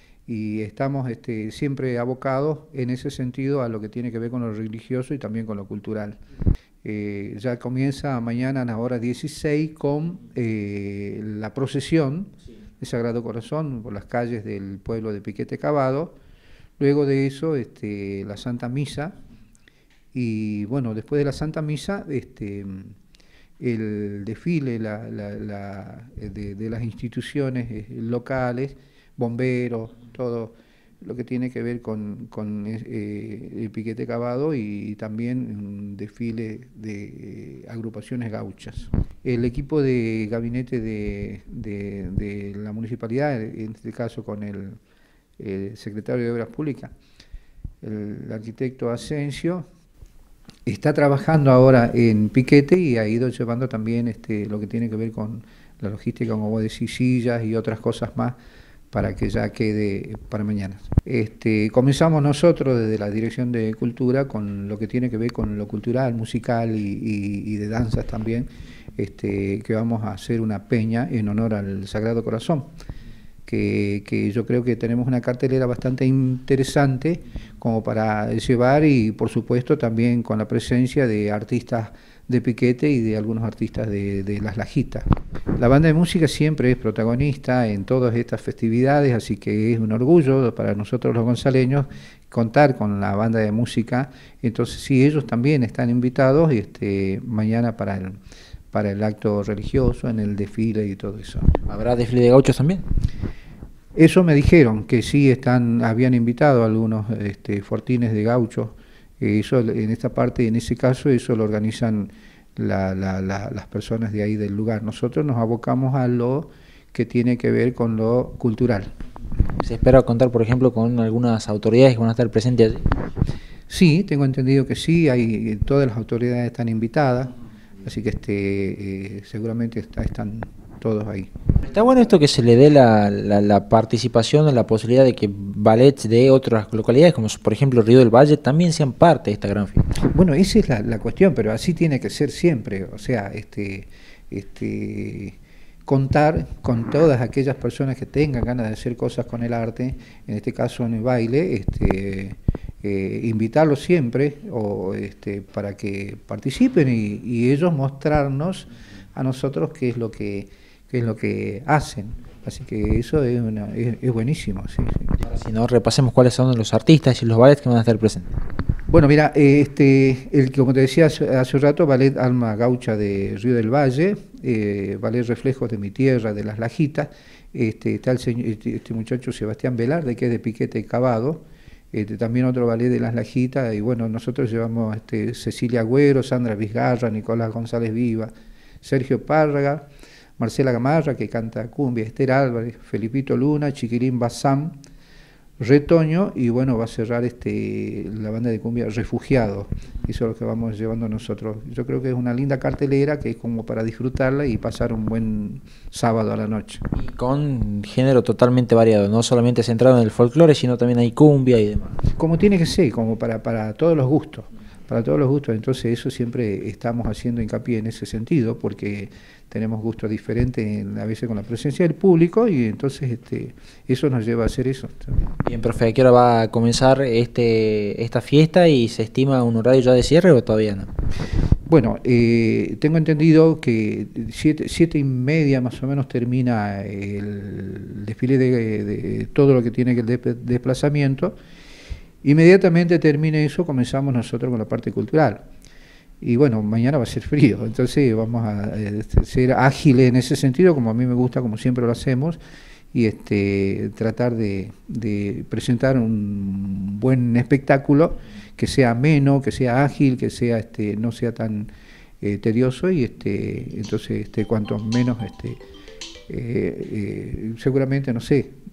Y estamos este, siempre abocados en ese sentido a lo que tiene que ver con lo religioso y también con lo cultural. Eh, ya comienza mañana a la hora 16 con la procesión de Sagrado Corazón por las calles del pueblo de Piquete Cavado. Luego de eso, este, la Santa Misa. Y bueno, después de la Santa Misa, este, el desfile de, las instituciones eh, locales, bomberos, todo lo que tiene que ver con, eh, el piquete cavado y, también un desfile de eh, agrupaciones gauchas. El equipo de gabinete de, la municipalidad, en este caso con el, secretario de Obras Públicas, el arquitecto Asensio, está trabajando ahora en piquete y ha ido llevando también este, lo que tiene que ver con la logística, como vos decís, sillas y otras cosas más para que ya quede para mañana. Este, comenzamos nosotros desde la Dirección de Cultura con lo que tiene que ver con lo cultural, musical y, de danzas también, este, que vamos a hacer una peña en honor al Sagrado Corazón. Que, yo creo que tenemos una cartelera bastante interesante como para llevar y por supuesto también con la presencia de artistas de Piquete y de algunos artistas de, Las Lajitas. La banda de música siempre es protagonista en todas estas festividades, así que es un orgullo para nosotros los gonzaleños contar con la banda de música. Entonces sí, ellos también están invitados este, mañana para el, para el acto religioso, en el desfile y todo eso. ¿Habrá desfile de gauchos también? Eso me dijeron, que sí están, habían invitado a algunos este, fortines de gauchos eso, en esta parte, en ese caso, eso lo organizan las personas de ahí del lugar. Nosotros nos abocamos a lo que tiene que ver con lo cultural. ¿Se espera contar, por ejemplo, con algunas autoridades que van a estar presentes allí? Sí, tengo entendido que sí, hay, todas las autoridades están invitadas, así que este, eh, seguramente están todos ahí. Está bueno esto que se le dé la, la, participación, la posibilidad de que ballets de otras localidades, como por ejemplo Río del Valle, también sean parte de esta gran fiesta. Bueno, esa es la, cuestión, pero así tiene que ser siempre. O sea, este, este, contar con todas aquellas personas que tengan ganas de hacer cosas con el arte, en este caso en el baile, este, eh, invitarlos siempre o, este, para que participen y, y ellos mostrarnos a nosotros qué es lo que qué es lo que hacen. Así que eso es, es, buenísimo. Sí, Si no, repasemos cuáles son los artistas y los ballets que van a estar presentes. Bueno, mira, este, el como te decía hace, un rato, Ballet Alma Gaucha de Río del Valle, eh, Ballet Reflejos de mi Tierra, de Las Lajitas, este, está el señor, este, este, muchacho Sebastián Velarde, que es de Piquete Cavado, este, también otro ballet de Las Lajitas, y bueno, nosotros llevamos este, Cecilia Agüero, Sandra Vizgarra, Nicolás González Viva, Sergio Párraga, Marcela Gamarra, que canta cumbia, Esther Álvarez, Felipito Luna, Chiquirín Bazán, Retoño, y bueno, va a cerrar este, la banda de cumbia Refugiado. Eso es lo que vamos llevando nosotros. Yo creo que es una linda cartelera que es como para disfrutarla y pasar un buen sábado a la noche. Y con género totalmente variado, no solamente centrado en el folclore, sino también hay cumbia y demás. Como tiene que ser, como para, para todos los gustos para todos los gustos. Entonces eso siempre estamos haciendo hincapié en ese sentido, porque tenemos gustos diferentes a veces con la presencia del público y entonces este, eso nos lleva a hacer eso. Bien, profe, ¿a qué hora va a comenzar este, esta fiesta y se estima un horario ya de cierre o todavía no? Bueno, eh, tengo entendido que siete, siete, y media más o menos termina el desfile de, de todo lo que tiene que el desplazamiento Inmediatamente termine eso, comenzamos nosotros con la parte cultural. Y bueno, mañana va a ser frío, entonces vamos a este, ser ágiles en ese sentido, como a mí me gusta, como siempre lo hacemos, y este, tratar de, presentar un buen espectáculo que sea ameno, que sea ágil, que sea este, no sea tan eh, tedioso y este, entonces este, cuanto menos este, eh, eh, seguramente, no sé,